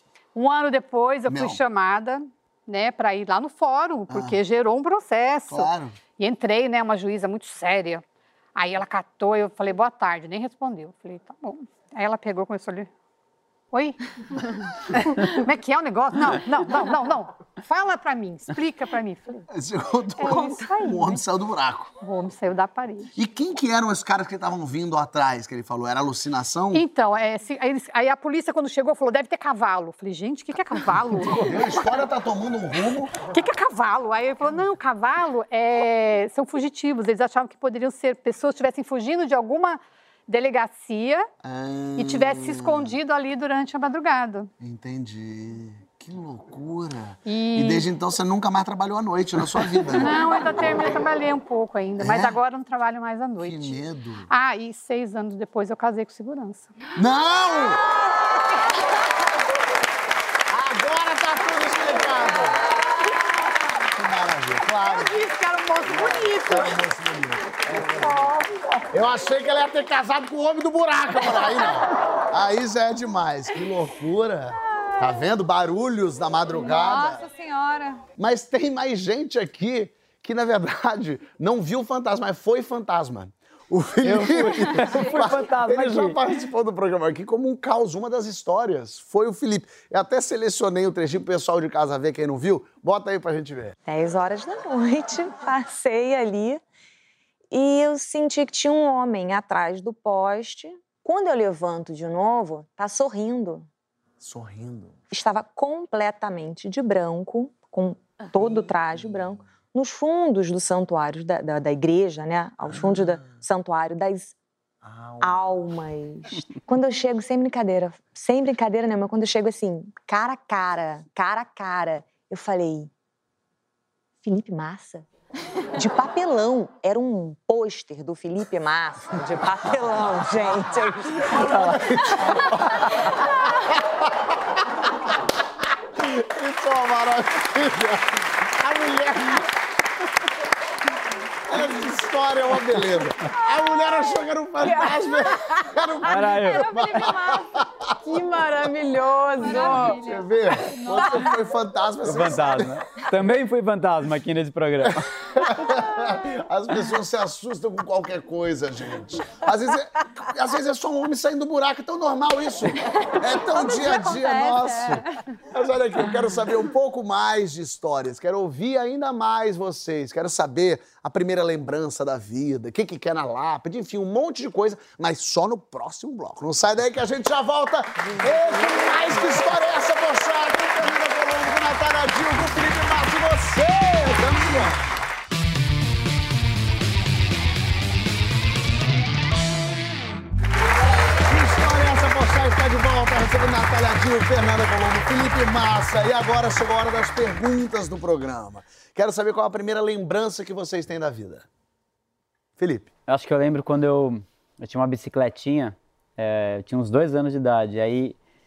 Um ano depois, eu Não. Ah. fui chamada, né, para ir lá no fórum, porque gerou um processo. Claro. E entrei, né, uma juíza muito séria. Aí ela catou, eu falei, boa tarde, nem respondeu. Eu falei, tá bom. Aí ela pegou, começou a ler. Oi? Como é que é o negócio? Não, não, não, não, não. Fala pra mim, explica pra mim. Falei, Segundo É o homem, isso aí, o homem né? saiu do buraco. O homem saiu da parede. E quem que eram os caras que estavam vindo atrás, que ele falou? Era alucinação? Então, é, se- aí, eles- aí a polícia, quando chegou, falou: deve ter cavalo. Eu Falei, gente, o que, que é cavalo? O A história tá tomando um rumo. que, que é cavalo? Aí ele falou: não, cavalo é, são fugitivos. Eles achavam que poderiam ser pessoas que estivessem fugindo de alguma delegacia Ah, e tivessem Hum. se escondido ali durante a madrugada. Entendi. Que loucura. E, E desde então você nunca mais trabalhou à noite na sua vida, né? Não, ainda terminei, trabalhei um pouco ainda, mas É? agora não trabalho mais à Que noite. medo. Ah, e seis anos depois eu casei com segurança. Não! Agora tá tudo explicado. Que maravilha, claro. Isso, que era um moço bonito. Era um moço bonito. Eu achei que ela ia ter casado com o homem do buraco. eu falei, Aí não. Aí já é demais. Que loucura. Tá vendo? Barulhos da madrugada. Nossa senhora. Mas tem mais gente aqui que, na verdade, não viu o fantasma, mas foi fantasma. O Felipe. fui fantasma Ele já aqui. participou do programa aqui como um caos, uma das histórias. Foi o Felipe. Eu até selecionei o trechinho pro pessoal de casa ver, quem não viu. Bota aí pra gente ver. 10 horas da noite, passei ali e eu senti que tinha um homem atrás do poste. Quando eu levanto de novo, tá sorrindo. Sorrindo. Estava completamente de branco, com todo o traje branco, nos fundos do santuário da, da, da igreja, né? Aos fundos do santuário das Ah, almas. Quando eu chego, sem brincadeira, sem brincadeira nenhuma, quando eu chego assim, cara a cara, cara a cara, eu falei, Felipe Massa? De papelão. Era um pôster do Felipe Massa, de papelão, gente. Isso é uma maravilha. A mulher. Essa história é uma beleza. A mulher achou que era um fantasma. Era um Era eu. Era o Felipe Massa. Que maravilhoso! Maravilha. Quer ver? Você foi fantasma, você Fantasma. Também fui fantasma aqui nesse programa. As pessoas se assustam com qualquer coisa, gente. Às vezes, é, às vezes é só um homem saindo do buraco, é tão normal isso. É tão dia a dia acontece, nosso. Mas olha aqui, eu quero saber um pouco mais de histórias, quero ouvir ainda mais vocês, quero saber a primeira lembrança da vida, o que, que quer na lápide, enfim, um monte de coisa, mas só no próximo bloco. Não sai daí que a gente já volta. Esse mais que história é essa, moçada? Com Fernanda Colombo, com Natália Dil, com Felipe Márcio e você. Tamo junto. Que história é essa, moçada? Está de volta recebendo Natália Gil, Fernanda Colombo, Felipe Massa. E agora chegou a hora das perguntas do programa. Quero saber qual a primeira lembrança que vocês têm da vida. Felipe. Eu Acho que eu lembro quando eu, eu tinha uma bicicletinha, é, eu tinha uns dois anos de idade. Aí